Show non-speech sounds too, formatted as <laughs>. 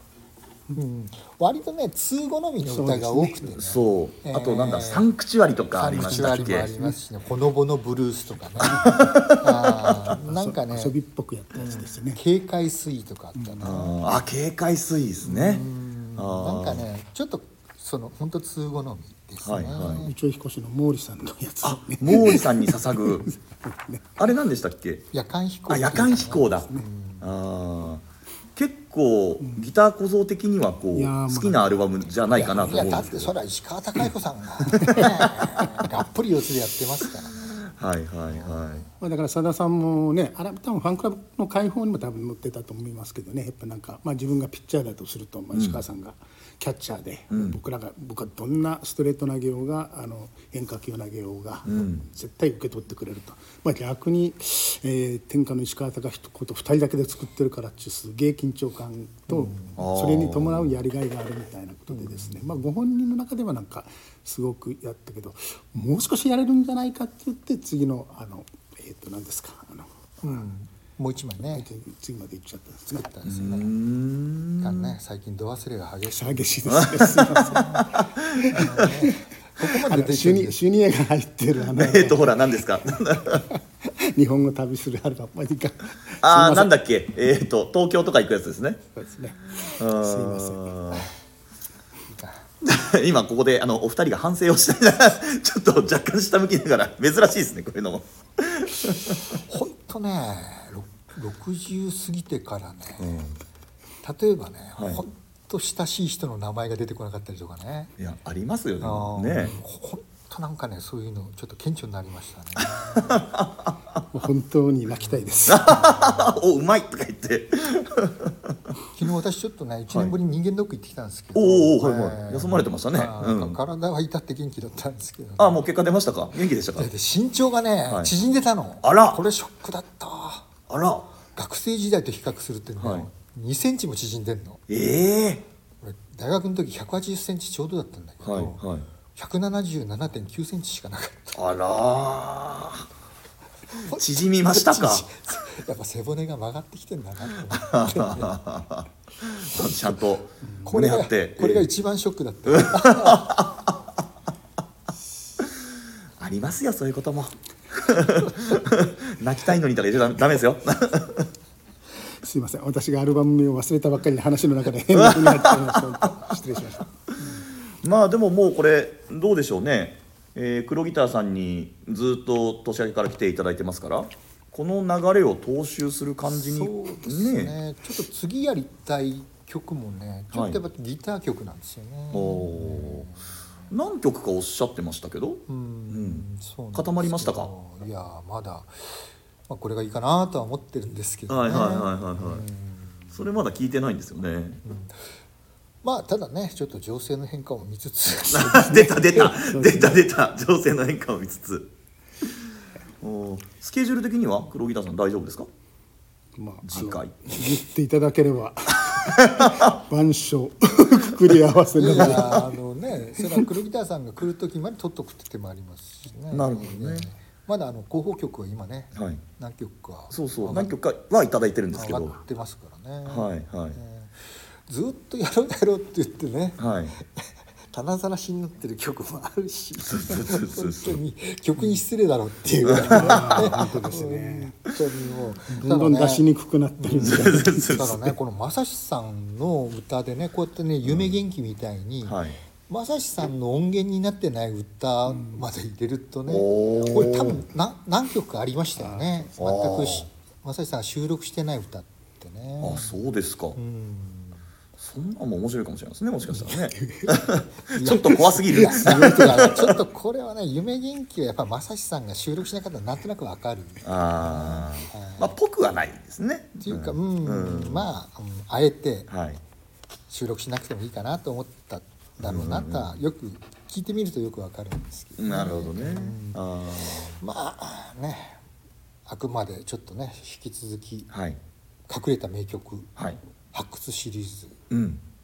うん割とね通好みの歌が多くてねそう、えーあとなんだ「三口割」とかあサりンまクしチたュアっリけもありますしね「ほのぼのブルース」<laughs> とかねあーなんかね遊びっぽくやったやつで「すね、警戒水」とかあったな、あーあ警戒水位ですねあーなんかねちょっとその本当通好みですね、はいは宇宙飛行士の毛利さんのやつをね毛利さんに捧ぐ <laughs> あれ何でしたっけ夜間飛行あ夜間飛行だ、あー結構ギター構造的にはこう、いやーまあ好きなアルバムじゃないかなとい思うやんでだっすてけどそれは石川貴彦さ <laughs> んが、ね、がっぷり四つでやってますからねはいはいはいまあ、だからさださんもねあれ多分ファンクラブの開放にも多分載ってたと思いますけどねやっぱなんか、まあ、自分がピッチャーだとすると、まあ、石川さんがキャッチャーで、僕らが僕はどんなストレート投げようがあの変化球投げようが、絶対受け取ってくれると、まあ、逆に、えー天下の石川貴彦と2人だけで作ってるからっていうすげえ緊張感と、それに伴うやりがいがあるみたいなことでですね、まあ、ご本人の中ではなんかすごくやったけどもう少しやれるんじゃないかって言って次のあの。えっ、と何ですかあのもう一枚ね次まで行っちゃったんですね。だったんですよねあのね最近度忘れが激しい激しいですね。すいませんここあまでの出主てるんにです主に絵が入ってるあのえー、とほら何 <laughs> ですか日本語旅するアルバムにか。ああなんだ。だっけえっ、と東京とか行くやつですねそうですね。すすいません。せん <laughs> 今ここであのお二人が反省をしてちょっと若干下向きながら珍しいですねこういうのもほんとねろ60過ぎてからね、例えばね、はいほんと親しい人の名前が出てこなかったりとかねいやありますよあーねねほんとなんかねそういうのちょっと顕著になりましたね <laughs> もう本当に泣きたいです。あおうまいとか言って昨日私ちょっとね1年ぶりに人間ドック行ってきたんですけど、おうおうおうはいはいえー休まれてましたねあうんー体は至って元気だったんですけど、あもう結果出ましたか元気でしたかでで身長がね、はい縮んでたのあらこれショックだったわあら学生時代と比較するってね、はい2センチも縮んでんのええ俺大学の時1 8 0ンチちょうどだったんだけど、はいはい177.9センチしかなかっあらーた縮みました <laughs> か縮やっぱ背骨が曲がってきてんだなと思ってちゃんとこ <laughs> れ胸張がってこれがえー一番ショックだった、ありますよそういうことも <laughs> 泣きたいのにとか言っちゃダメですよすいません。私がアルバム名を忘れたばっかりで話の中で変なことになっちゃいました。失礼しました。まあでももうこれどうでしょうね、えー黒ギターさんにずっと年明けから来ていただいてますからこの流れを踏襲する感じにそうですねちょっと次やりたい曲もねちょっとやっぱギター曲なんですよね、おー何曲かおっしゃってましたけど、うんそうなんですよ固まりましたかいやまだ、まあ、これがいいかなとは思ってるんですけど、ねはいはいはいはいはい、それまだ聞いてないんですよね、まあただねちょっと情勢の変化を見つつ <laughs> <laughs> 出た出た出た出た情勢の変化を見つつおースケジュール的には黒ギターさん大丈夫ですかまああの次回言っていただければ万象くくり合わせいながら。やあのねそれは黒ギターさんが来る時まで取っとくって手もありますしねなるほどねまだあの広報局は今ね、はい何曲かそうそう何曲かはいただいてるんですけ上どがってますからね、はいはいずっとやろうやろうって言ってね、はいただざらしになってる曲もあるしそうそうそうそう本当に曲に失礼だろうっ <laughs> ていうぐらい本当ですね当にもうどんどん出しにくくくなってるんでだからねこの正志さんの歌でねこうやってね夢元気みたいに、はいまさしさんの音源になってない歌まで入れるとね、おーこれ多分な何曲かありましたよねあー全くしまさしさんが収録してない歌ってねあそうですか、うんそんなんも面白いかもしれないですねもしかしたらね <laughs> ちょっと怖すぎるすごいけどねちょっとこれはね夢元気はやっぱまさしさんが収録しなかったらなんとなくわかるっあーまあぽくはないですねていうかうん、まあ、うんあえてはい収録しなくてもいいかなと思っただろうなとはよく聞いてみるとよくわかるんですけどなるほどね、あまあねあくまでちょっとね引き続きあはい隠れた名曲はい発掘シリーズうん